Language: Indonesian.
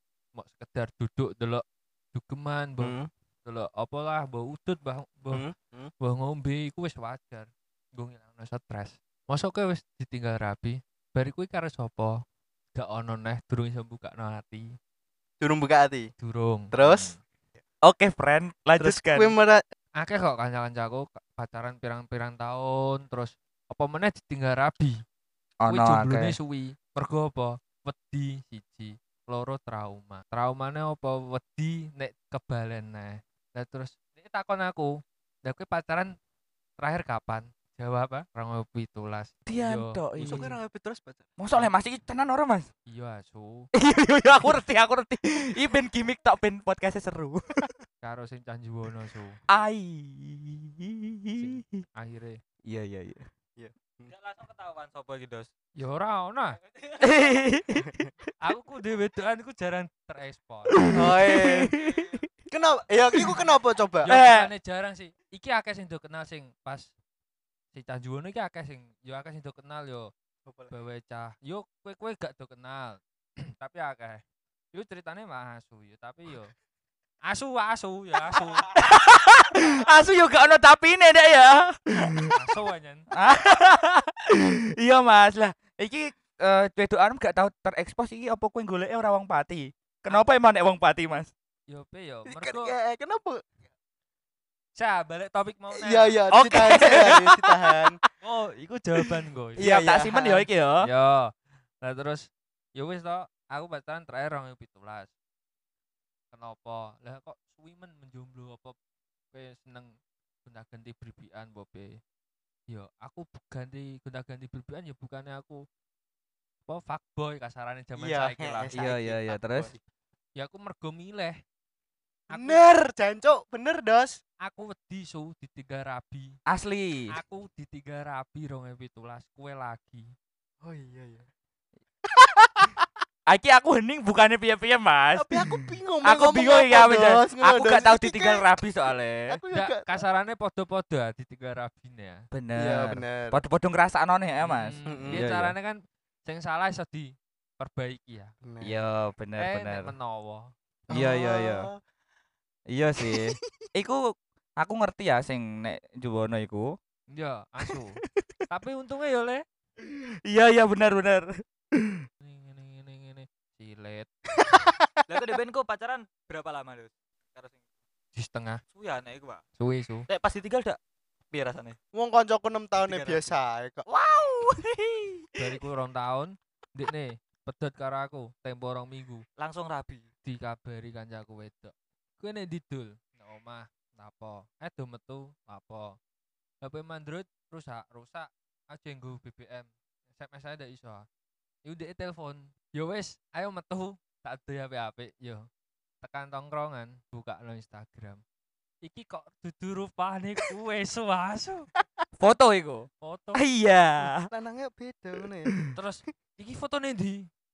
mau sekedar duduk delok dugeman mbah delok apa lah mbah udut mbah mbah Hmm? mbah ngombe iku wis wajar mbah ngilangno stres masa kowe wis ditinggal rapi bar kuwi karo sapa? Gak ono neh durung iso mbukakno ati. Durung buka hati. Durung. Terus Oke, friend, terus lanjutkan. kowe merasa akeh kok kanca-kancaku k- pacaran pirang-pirang tahun terus apa meneh ditinggal rabi kuwi Ono jomblone akeh. suwi mergo apa wedi siji loro trauma traumane apa wedi nek kebalen nah lah terus nek takon aku lah kowe pacaran terakhir kapan jawab "Ah, apa 2017 Dian Yo. tok Masuk iki. ke orang happy terus pacar. Mosok le Mas iki tenan ora, Mas? iya asu Iya, iya, iya, aku ngerti, aku ngerti. Iki ben gimmick tak ben podcastnya seru. karo sing canjuwono su Ai. akhire Iya, iya, iya. Nggak langsung ketahuan sopo iki, Dos. ya ora ono ah. aku kudu wedokan iku jarang terekspor Oh, iya. Kenapa? Ya iku kenapa coba? Yo Eh. bukannya jarang sih. Iki akeh sing do kenal sing pas si Tanjuwono iki akeh sing yo akeh sing do kenal yo bawa cah. Yo kowe-kowe gak do kenal. tapi akeh. Yo ceritane mah asu yo tapi yo asu asu ya asu. Asu yo gak ono tapine Dek ya. asu anyen. Iya, Mas. Lah, iki eh wedokan gak tau terekspos iki apa kowe goleke ora wong pati? Kenapa emang nek wong pati, Mas? Yo pe yo mergo Ken- Kenapa? cah balik topik mau neh. Iya iya, Oke. ditahan saya, ditahan. Oh, iku jawaban gue. Iya, Siap tak iya. simen yo iki yo. Yo. Nah terus yo wis to, aku pacaran terakhir 2017. Kenapa? Lah kok suwi men menjomblo apa kowe seneng gonta-ganti berbian bobe. Yo, aku bu- ganti gonta-ganti berbian ya bukannya aku apa fuckboy kasarane zaman Iya, saiki lah. heeh, Iya, iya, iya, terus? fuckboy. Ya aku mergo milih. Aku, Bener, jancuk, bener, Dos. aku wedi su di tiga rabi. Asli. Aku di tiga rabi 2017 kue lagi. Oh iya iya. Aki aku hening bukannya piye-piye, Mas. Tapi aku bingung mau Aku ngomong bingung apa, ya, Mas. Dos. Ngono, Aku Dos. gak tau Iki ditinggal kayak- rabi Iya, soalnya. Aku ya Ndak gak kasarane podo-podo di tiga rabine ya. Iya Bener. bener. Padha-padha ngrasakno nih ya, Mas. Mm-mm. Iya Iya, iya. caranya kan sing salah iso diperbaiki ya. Hmm. Bener. Iya, bener, Eh bener. nek menawa. Iya, iya, iya. Oh. Iya sih. Iku aku ngerti ya sing nek Juwono iku. Iya, asu. Tapi untungnya ya le. Iya, iya bener, bener. Ngene ngene ngene ngene. Silet Lah itu DBN ku pacaran berapa lama, Dos? Karo sing di setengah suya nek iku, Pak. suwe su. Nek pas ditinggal dak piye rasane? Wong koncoku 6 tahun Tiga biasa ae kok. Wow. Bariku rong tahun, ndekne pedot karo aku tempo rong minggu Langsung rabi. dikabari kancaku wedok. Kuwi nek didul nang omah napa? Eh do metu apa? HP mandrut rusak, rusak. Aja nggo BBM. SMS saya ndak iso. Yo ndek telepon. Yo wis, ayo metu. Tak do HP HP yo. Tekan tongkrongan, buka no Instagram. Iki kok dudu rupane kuwe suasu. Foto iku. Foto Ah, Iya. Lanangnya beda ngono ya. terus iki fotone ndi?